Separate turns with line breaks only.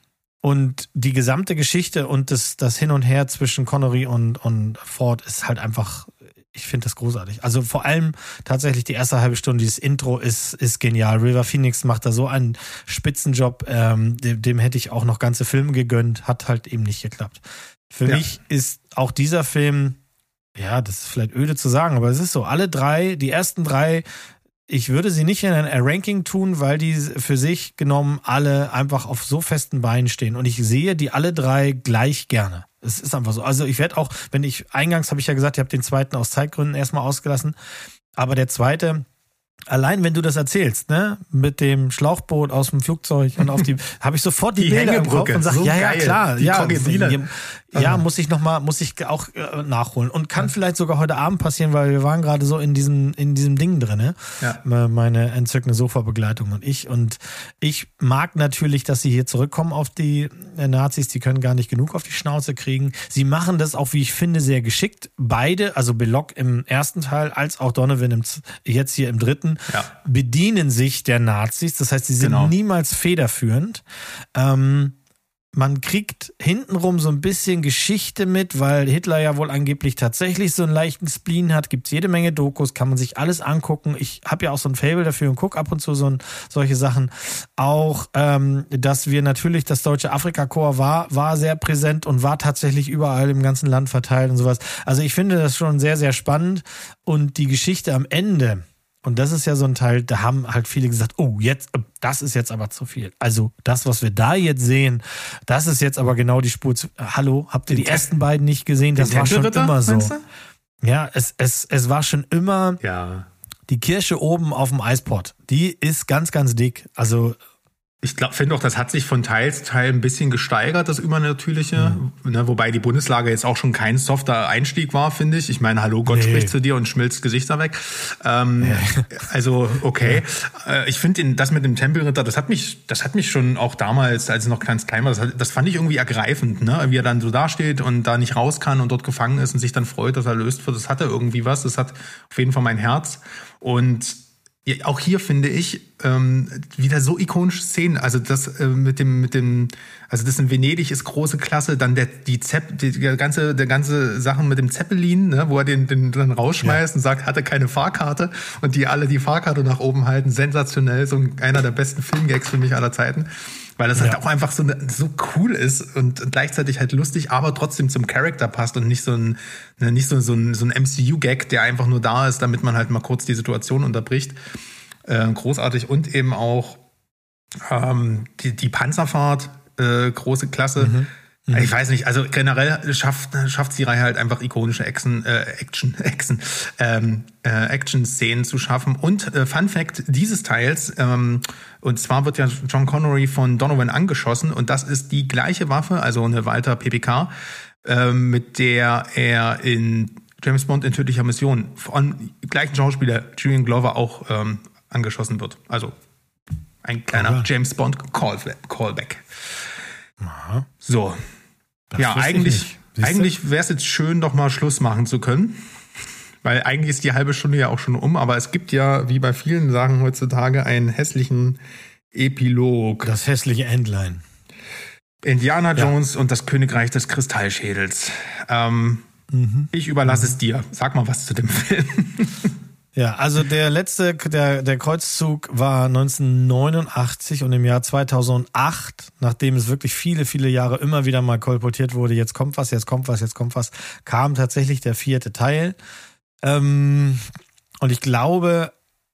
und die gesamte Geschichte und das, das Hin und Her zwischen Connery und, und Ford ist halt einfach, ich finde das großartig. Also vor allem tatsächlich die erste halbe Stunde, dieses Intro ist, ist genial. River Phoenix macht da so einen Spitzenjob, ähm, dem, dem hätte ich auch noch ganze Filme gegönnt, hat halt eben nicht geklappt. Für ja. mich ist auch dieser Film, ja, das ist vielleicht öde zu sagen, aber es ist so, alle drei, die ersten drei ich würde sie nicht in ein Ranking tun, weil die für sich genommen alle einfach auf so festen Beinen stehen. Und ich sehe die alle drei gleich gerne. Es ist einfach so. Also ich werde auch, wenn ich, eingangs habe ich ja gesagt, ich habe den zweiten aus Zeitgründen erstmal ausgelassen. Aber der zweite, Allein wenn du das erzählst, ne, mit dem Schlauchboot aus dem Flugzeug und auf die, habe ich sofort die, die Bilder im Kopf und sage, so ja, ja, klar, die ja, ja, muss ich noch mal, muss ich auch äh, nachholen und kann ja. vielleicht sogar heute Abend passieren, weil wir waren gerade so in diesem in diesem Ding drin, ne? Ja. Meine entzückende Sofabegleitung und ich und ich mag natürlich, dass sie hier zurückkommen auf die äh, Nazis, die können gar nicht genug auf die Schnauze kriegen. Sie machen das auch, wie ich finde, sehr geschickt. Beide, also Belloc im ersten Teil als auch Donovan im, jetzt hier im dritten, ja. bedienen sich der Nazis. Das heißt, sie sind genau. niemals federführend. Ähm, man kriegt hintenrum so ein bisschen Geschichte mit, weil Hitler ja wohl angeblich tatsächlich so einen leichten Spleen hat. Gibt jede Menge Dokus, kann man sich alles angucken. Ich habe ja auch so ein Fable dafür und gucke ab und zu so ein, solche Sachen. Auch, ähm, dass wir natürlich das deutsche Afrika-Korps war, war sehr präsent und war tatsächlich überall im ganzen Land verteilt und sowas. Also ich finde das schon sehr, sehr spannend. Und die Geschichte am Ende, und das ist ja so ein Teil, da haben halt viele gesagt, oh, jetzt, äh, das ist jetzt aber zu viel. Also das, was wir da jetzt sehen, das ist jetzt aber genau die Spur zu. Hallo, habt ihr die ersten beiden nicht gesehen? Das war schon immer so. Ja, es, es, es war schon immer
ja.
die Kirsche oben auf dem Eisport. Die ist ganz, ganz dick. Also
ich finde auch, das hat sich von Teil zu Teil ein bisschen gesteigert, das Übernatürliche. Mhm. Ne, wobei die Bundeslage jetzt auch schon kein softer Einstieg war, finde ich. Ich meine, hallo, Gott nee. spricht zu dir und schmilzt Gesichter weg. Ähm, ja. Also, okay. Ja. Äh, ich finde das mit dem Tempelritter, das hat mich, das hat mich schon auch damals, als es noch ganz klein war, das, hat, das fand ich irgendwie ergreifend, ne? Wie er dann so dasteht und da nicht raus kann und dort gefangen ist und sich dann freut, dass er löst wird. Das hatte irgendwie was. Das hat auf jeden Fall mein Herz. Und ja, auch hier finde ich ähm, wieder so ikonische Szenen. Also das äh, mit dem mit dem also das in Venedig ist große Klasse. Dann der die Zepp die, die ganze der ganze Sachen mit dem Zeppelin, ne, wo er den den dann rausschmeißt ja. und sagt, hatte keine Fahrkarte und die alle die Fahrkarte nach oben halten. Sensationell, so einer der besten Filmgags für mich aller Zeiten weil das halt ja. auch einfach so, so cool ist und gleichzeitig halt lustig, aber trotzdem zum Charakter passt und nicht so ein, ne, nicht so, so ein, so ein MCU-Gag, der einfach nur da ist, damit man halt mal kurz die Situation unterbricht. Äh, großartig und eben auch ähm, die, die Panzerfahrt, äh, große Klasse. Mhm. Mhm. Ich weiß nicht, also generell schafft, schafft die Reihe halt einfach ikonische Action, äh, Action, Action, ähm, äh, Action-Szenen zu schaffen. Und äh, Fun Fact dieses Teils, ähm, und zwar wird ja John Connery von Donovan angeschossen und das ist die gleiche Waffe, also eine Walter PPK, äh, mit der er in James Bond in tödlicher Mission von gleichen Schauspieler Julian Glover auch ähm, angeschossen wird. Also ein kleiner Aha. James Bond Callback. Aha. So. Das ja, eigentlich, eigentlich wäre es jetzt schön, doch mal Schluss machen zu können. Weil eigentlich ist die halbe Stunde ja auch schon um, aber es gibt ja, wie bei vielen Sachen heutzutage, einen hässlichen Epilog.
Das hässliche Endline.
Indiana Jones ja. und das Königreich des Kristallschädels. Ähm, mhm. Ich überlasse mhm. es dir. Sag mal was zu dem Film.
Ja, also der letzte, der, der Kreuzzug war 1989 und im Jahr 2008, nachdem es wirklich viele, viele Jahre immer wieder mal kolportiert wurde, jetzt kommt was, jetzt kommt was, jetzt kommt was, kam tatsächlich der vierte Teil. Ähm, und ich glaube,